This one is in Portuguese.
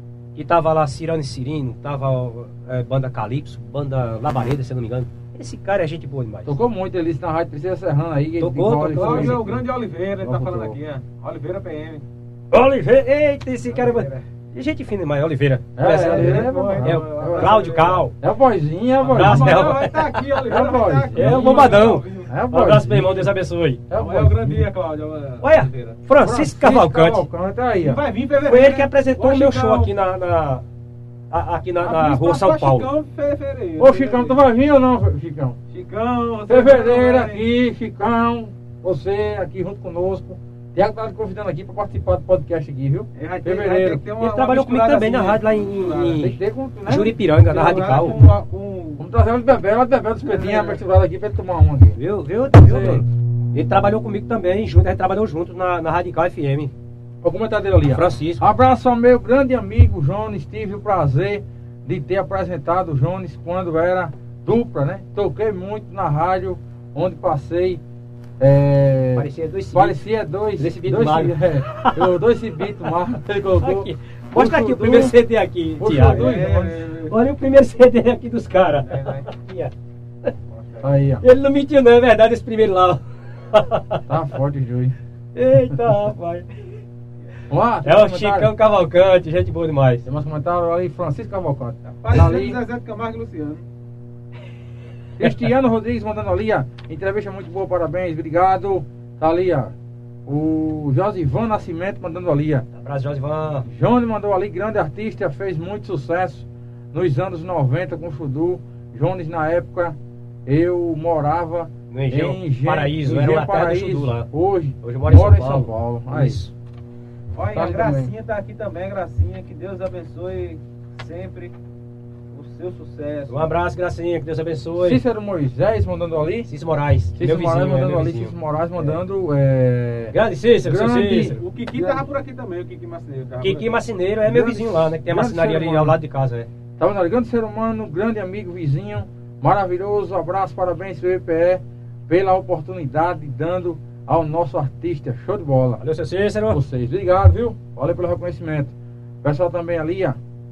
que tava lá Cirano e Cirino, tava é, banda Calypso, banda Labareda, se eu não me engano. Esse cara é gente boa demais. Tocou muito ele na Rádio Princesa Serrana aí. Tocou, tocou. Cláudio é o grande Oliveira, ele tá falando aqui, ó. Oliveira PM. Oliveira, eita, esse cara. Oliveira. Gente fina Oliveira. É, é, Oliveira? é, É, é, o é, Cláudio é, Cal. É o boizinho, é o Abraço, boizinho. né? Não, vai estar aqui, Oliveira É, boy. estar aqui. É o bombadão. É o Um abraço, meu irmão, boizinho. Deus abençoe. É o É o grande dia, Cláudio. Olha, Oliveira. Francisco Cavalcante. Cavalcante aí, ó. vai vir fevereiro. Foi ele que né? apresentou Ô, o meu show aqui na, na- aqui na, na rua São Paulo. Chicão fevereiro. Ô, Chicão, tu vai vir ou não, Chicão? Chicão, Fevereiro aqui, Chicão, você aqui junto conosco. Tiago tá te convidando aqui pra participar do podcast aqui, viu? Ele vai ter- vai Fevereiro. uma- Ele trabalhou comigo também na assim, rádio lá em- misturada. em- Tem com, né? Juripiranga, na Radical. com- com- Vamos trazer um de bebê, ela de bebê dos petinhos É. misturado aqui pra ele tomar uma aqui. Viu, viu, viu? Ele trabalhou comigo também, junto, a gente trabalhou junto na, na Radical FM. Vou comentar dele ali, ó. Francisco. Abraço ao meu grande amigo Jones. Tive o prazer de ter apresentado o Jones quando era dupla, né? Toquei muito na rádio, onde passei. É... Parecia dois civis. Parecia dois. Dois cibitos dois, é, dois cibitos magros. Ele colocou. Aqui. Mostra aqui o primeiro CD aqui, Tiago. É. Olha o primeiro CD aqui dos caras. É. Aí, ó. Ele não mentiu não, é verdade esse primeiro lá. Tá forte o juiz. Eita, rapaz. Vamos lá? tem É o? Chicão Cavalcante, gente boa demais. Tem mais comentário ali, Francisco Cavalcante. Parecendo Ali, Zezé Camargo e Luciano. Cristiano Rodrigues mandando ali, ó. Entrevista muito boa, parabéns, obrigado. Tá ali, ó. O Josivan Nascimento mandando ali, ó. Abraço, Josivan. Johnny mandou ali, grande artista, fez muito sucesso nos anos 90 com o Chudu. Jones, na época, eu morava No Engenho em Engenho- Paraíso, Engenho era Paraíso. Chudu lá. Hoje, Hoje eu moro em São Paulo. Paulo. Aí. Isso. Olha, Tá a Gracinha também. tá aqui também, Gracinha. Que Deus abençoe sempre seu sucesso. Um abraço, Gracinha, que Deus abençoe. Cícero Moisés mandando ali. Cícero Moraes, Cícero meu Moraes vizinho, é, mandando meu ali. vizinho. Cícero Moraes mandando. É... Grande Cícero, seu Grande- Cícero. O Kiki tava por aqui também, o Kiki por Kiki aqui. Marceneiro é meu Grande- vizinho lá, né? Que tem a ser ali ao lado de casa, é. Tá vendo ali? Grande ser humano, grande amigo, vizinho, maravilhoso. Abraço, parabéns, seu EPE, pela oportunidade dando ao nosso artista. Show de bola. Valeu, seu Cícero. Vocês, obrigado, viu? Valeu pelo reconhecimento. Pessoal também ali, ó.